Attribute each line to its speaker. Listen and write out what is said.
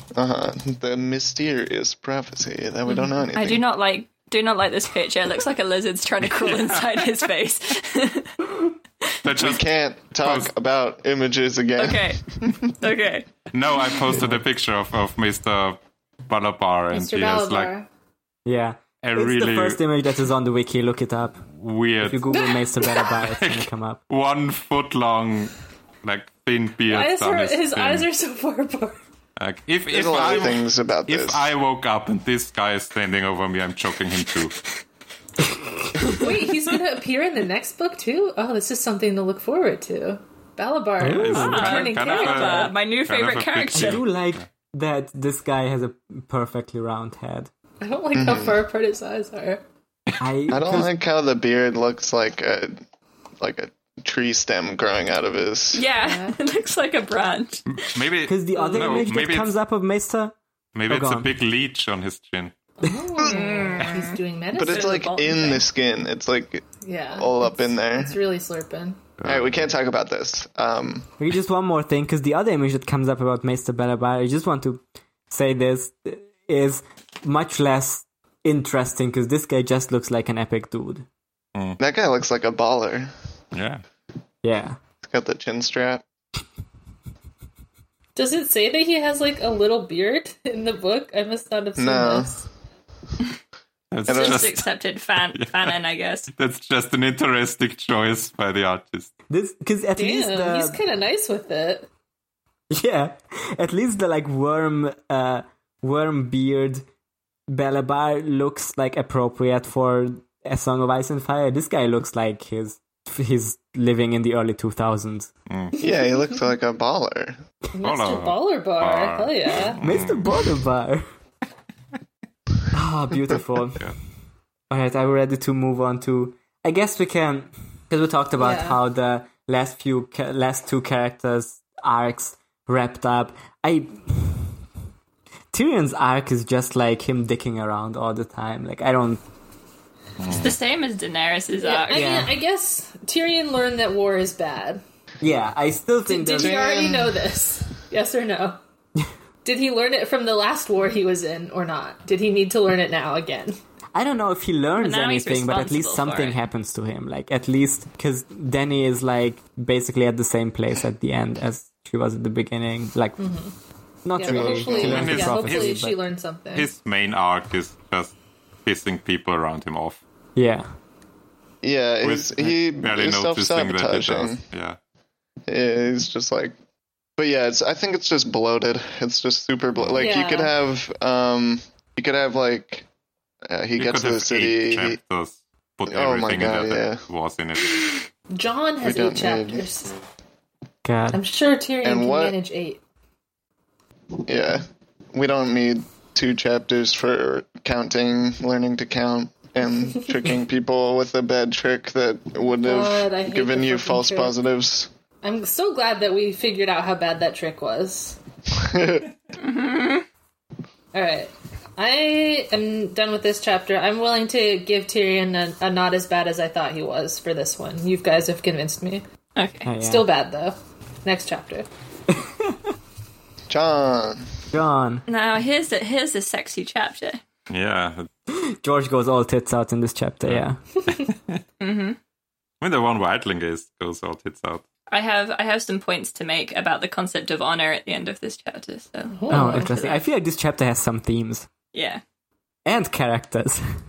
Speaker 1: Uh huh. The mysterious prophecy that we don't know anything.
Speaker 2: Mm-hmm. I do not like. Do not like this picture. It looks like a lizard's trying to crawl inside his face.
Speaker 3: that just
Speaker 1: Can't talk
Speaker 3: Post.
Speaker 1: about images again.
Speaker 2: okay, okay.
Speaker 3: no. I posted a picture of of Mister Bellabar, and
Speaker 4: Mr.
Speaker 3: he has like
Speaker 4: Balabar.
Speaker 5: Yeah.
Speaker 3: a
Speaker 5: It's
Speaker 3: really
Speaker 5: the first image that is on the wiki. Look it up.
Speaker 3: weird
Speaker 5: If you Google Maester Bellabar, it's gonna come up.
Speaker 3: one foot long, like thin beard.
Speaker 4: Eyes
Speaker 3: down
Speaker 4: are,
Speaker 3: his
Speaker 4: his
Speaker 3: chin.
Speaker 4: eyes are so far apart.
Speaker 3: Like, if
Speaker 1: There's
Speaker 3: if
Speaker 1: a lot of
Speaker 3: I
Speaker 1: things about
Speaker 3: if
Speaker 1: this.
Speaker 3: I woke up and this guy is standing over me, I'm choking him too.
Speaker 4: Wait, he's going to appear in the next book too? Oh, this is something to look forward to.
Speaker 5: Ah,
Speaker 4: Balabar.
Speaker 3: It's
Speaker 2: Ah,
Speaker 4: Ooh,
Speaker 3: kind of-
Speaker 4: turning
Speaker 3: kind of a-
Speaker 4: character.
Speaker 2: Uh, my new
Speaker 3: Kind of
Speaker 2: favorite
Speaker 3: a big
Speaker 5: I
Speaker 2: character.
Speaker 3: deal.
Speaker 5: do like that this guy has a perfectly round head.
Speaker 4: I don't like
Speaker 3: Hmm.
Speaker 4: how far apart his eyes are.
Speaker 5: I,
Speaker 1: I don't like how the beard looks like a like a tree stem growing out of his.
Speaker 2: Yeah, it looks like a branch.
Speaker 3: Maybe
Speaker 5: because the other
Speaker 3: no,
Speaker 5: image that
Speaker 3: maybe
Speaker 5: comes
Speaker 3: it's,
Speaker 5: up of Maester.
Speaker 3: maybe
Speaker 5: Oh,
Speaker 3: it's a
Speaker 5: gone.
Speaker 3: big leech on his chin.
Speaker 4: He's doing medicine.
Speaker 1: But it's like
Speaker 2: bottom
Speaker 1: in
Speaker 2: thing.
Speaker 1: the skin. It's like
Speaker 3: Uh.
Speaker 4: yeah.
Speaker 1: all up in there.
Speaker 4: It's really slurping.
Speaker 1: All right, we can't talk about this. Um,
Speaker 5: Maybe just one more thing, because the other image that comes up about Maester Bellabar, I just want to say this uh, is much less interesting because this guy just looks like an epic dude.
Speaker 3: Hmm.
Speaker 1: that guy looks like a baller.
Speaker 3: Yeah.
Speaker 5: Yeah.
Speaker 1: He's got the chin strap.
Speaker 4: Does it say that he has like a little beard in the book? I must not have seen
Speaker 1: No.
Speaker 4: this.
Speaker 3: That's
Speaker 1: And
Speaker 2: Just
Speaker 3: just,
Speaker 2: accepted fan fanon, I guess.
Speaker 3: that's just an interesting choice by the artist.
Speaker 5: This because at least
Speaker 4: Damn,
Speaker 5: the
Speaker 4: he's kind of nice with it.
Speaker 5: yeah, at least the like worm uh worm beard Bellabar looks like appropriate for a Song of Ice and Fire. This guy looks like he's he's living in the early two thousands.
Speaker 1: Yeah, he looks like a baller.
Speaker 4: Mr. Baller Bar.
Speaker 3: Bar.
Speaker 4: Hell yeah.
Speaker 5: Mr. Bodabar. Ah, beautiful. All right, are we ready to move on to? I guess we can, because we talked about
Speaker 4: Yeah.
Speaker 5: how the last few, ca- last two characters arcs wrapped up. I Tyrion's arc is just like him dicking around all the time. Like I don't
Speaker 2: It's the same as Daenerys's
Speaker 4: Yeah,
Speaker 2: arc.
Speaker 4: I mean,
Speaker 5: Yeah.
Speaker 4: I guess Tyrion learned that war is bad.
Speaker 5: Yeah, I still think
Speaker 4: Did, did
Speaker 5: there's
Speaker 4: he already
Speaker 1: Tyrion-
Speaker 4: know this? Yes or no? did he learn it from the last war he was in or not? Did he need to learn it now again?
Speaker 5: I don't know if he learns
Speaker 2: But now he's
Speaker 5: anything, but at least
Speaker 2: responsible
Speaker 5: something
Speaker 2: for it.
Speaker 5: happens to him. Like at least because Danny is like basically at the same place at the end as she was at the beginning. Like not
Speaker 4: Mm-hmm. Yeah, but
Speaker 5: really.
Speaker 4: hopefully,
Speaker 5: She
Speaker 4: yeah,
Speaker 5: learns the
Speaker 3: his-
Speaker 4: hopefully
Speaker 5: prophecy,
Speaker 4: she learned something.
Speaker 3: His main arc is just pissing people around him off.
Speaker 5: but- Yeah,
Speaker 1: Yeah, he's, he
Speaker 3: barely
Speaker 1: is self
Speaker 3: noticing that he does.
Speaker 1: sabotaging.
Speaker 3: Yeah.
Speaker 1: Yeah, he's just like, but yeah, it's. I think it's just bloated. It's just super bloated. Like you
Speaker 4: Yeah.
Speaker 1: could have, um, you could have like, uh, he
Speaker 3: You
Speaker 1: gets
Speaker 3: could
Speaker 1: to
Speaker 3: have
Speaker 1: the city.
Speaker 3: eight
Speaker 1: he-
Speaker 3: chapters, put
Speaker 1: Oh my
Speaker 3: everything
Speaker 1: God,
Speaker 3: in there that was in it.
Speaker 4: John has
Speaker 1: We don't
Speaker 4: eight chapters. I'm
Speaker 5: God.
Speaker 4: sure Tyrion
Speaker 1: And
Speaker 4: can
Speaker 1: what-
Speaker 4: manage eight.
Speaker 1: yeah, we don't need two chapters for counting, learning to count, and tricking people with a bad trick that would
Speaker 4: God, I
Speaker 1: have
Speaker 4: hate
Speaker 1: given
Speaker 4: the
Speaker 1: you
Speaker 4: fucking
Speaker 1: false
Speaker 4: trick.
Speaker 1: positives.
Speaker 4: I'm so glad that we figured out how bad that trick was. All right. I am done with this chapter. I'm willing to give Tyrion a, a not as bad as I thought he was for this one. You guys have convinced me.
Speaker 2: Okay.
Speaker 5: Yeah.
Speaker 4: Still bad though. Next chapter.
Speaker 1: John,
Speaker 5: John
Speaker 2: Now here's the here's the sexy chapter.
Speaker 3: Yeah.
Speaker 5: George goes all tits out in this chapter. Yeah,
Speaker 3: I mean, the one where Eitlinger is goes all tits out.
Speaker 2: I have I have some points to make about the concept of honor at the end of this chapter. So
Speaker 5: oh, interesting. I feel like this chapter has some themes
Speaker 2: yeah,
Speaker 5: and characters.